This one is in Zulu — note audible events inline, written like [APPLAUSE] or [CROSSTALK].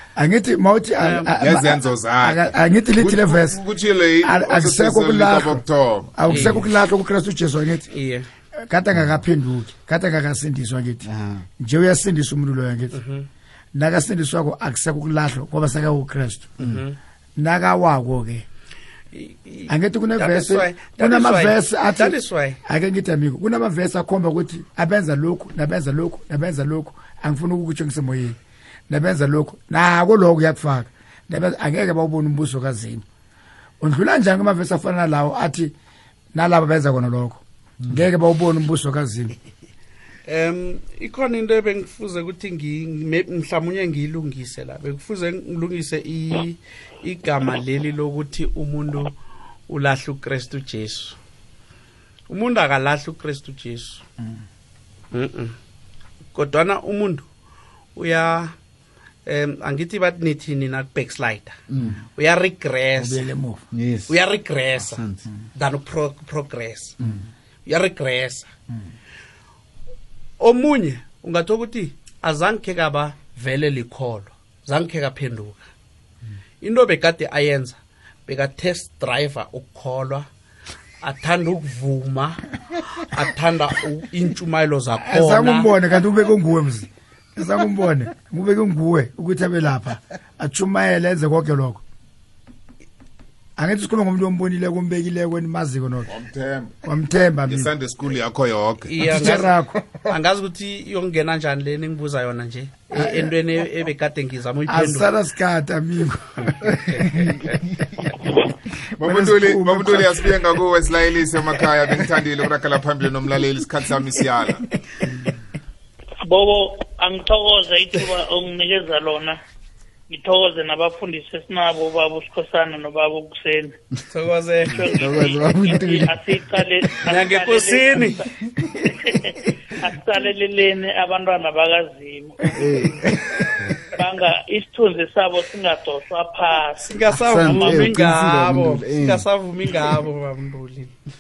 angithi mawuthi a- a- a- Ngezenzo zakhe. a- angithi lithi le verse kutshilo yi- Al- akusekho useThessalonika kulahlwa. bokuthoma. akusekho kulahlwa kukristu jesu angithi? Iye. Kade angakaphenduki kade angakasindiswa ngithi Aha. nje uyasindisa umuntu loyo ngithi nakasindiswako akusekho kulahlwa ngoba sekakukristu nakawako ke angithi That is kunevesi why- that is kunamavesi why- that athi is why. ake ngithi amigo kunamavesi akhomba ukuthi abenza lokhu nabenza lokhu nabenza lokhu. Angifuni ukukutsho ngisemoyeni nabenza lokhu. Nako lokho kuyakufaka. Nabenza angeke bawubone umbuso kazimo undlula njani kumavesi afana nalawo athi nalabo benza kona lokho? Ngeke bawubone umbuso kazimo um ikhona into ebengifuze ukuthi mhlawumunye ngiyilungise la. Bekufuze ngilungise igama leli lokuthi umuntu ulahla ukristu jesu. Umuntu akalahla ukristu jesu. Mm-mm. kodwana umuntu uya um angithi bathi nithini na backslider. Uya regress. Uya regressa than progress. Uya regressa. Omunye ungathola ukuthi azange khe kaba vele likholo zange khe kaphenduka. Into bekade ayenza beka-test driver ukukholwa athanda ukuvuma athanda u- intshumayelo zakhona. Asangumbone kanti ubeke nguwe mzi. Asangumbone ubeke nguwe ukuthi abe lapha atshumayele enze konke lokho. Angithi sikhuluma ngomuntu ombonileko ombekileko enimaziko noko Wamthemba. wamthemba mina. Ngesunday school yakho yonke Iya, angazi- rakho. angazi ukuthi yokungena njani le ningibuza yona nje e- entweni e- ebekade ngizama uyiphendula. Sikhathi amigo. [LAUGHS] Phansi. asibuye ngakuwe silayelise emakhaya bengithandile ukuragela phambili nomlaleli isikhathi sami siyala. Bobo angithokoze ithuba onginikeza lona ngithokoze nabafundisi esinabo baba usikhosana nobaba ukuseni. Thokoze Thokoze, Baba Ntuli. asiqale Nangekosini. [LAUGHS] asiqaleleleni abantwana bakazimu. Banga isithunzi sabo singadoswa phasi. Singasavumi ngabo singasavumi ngabo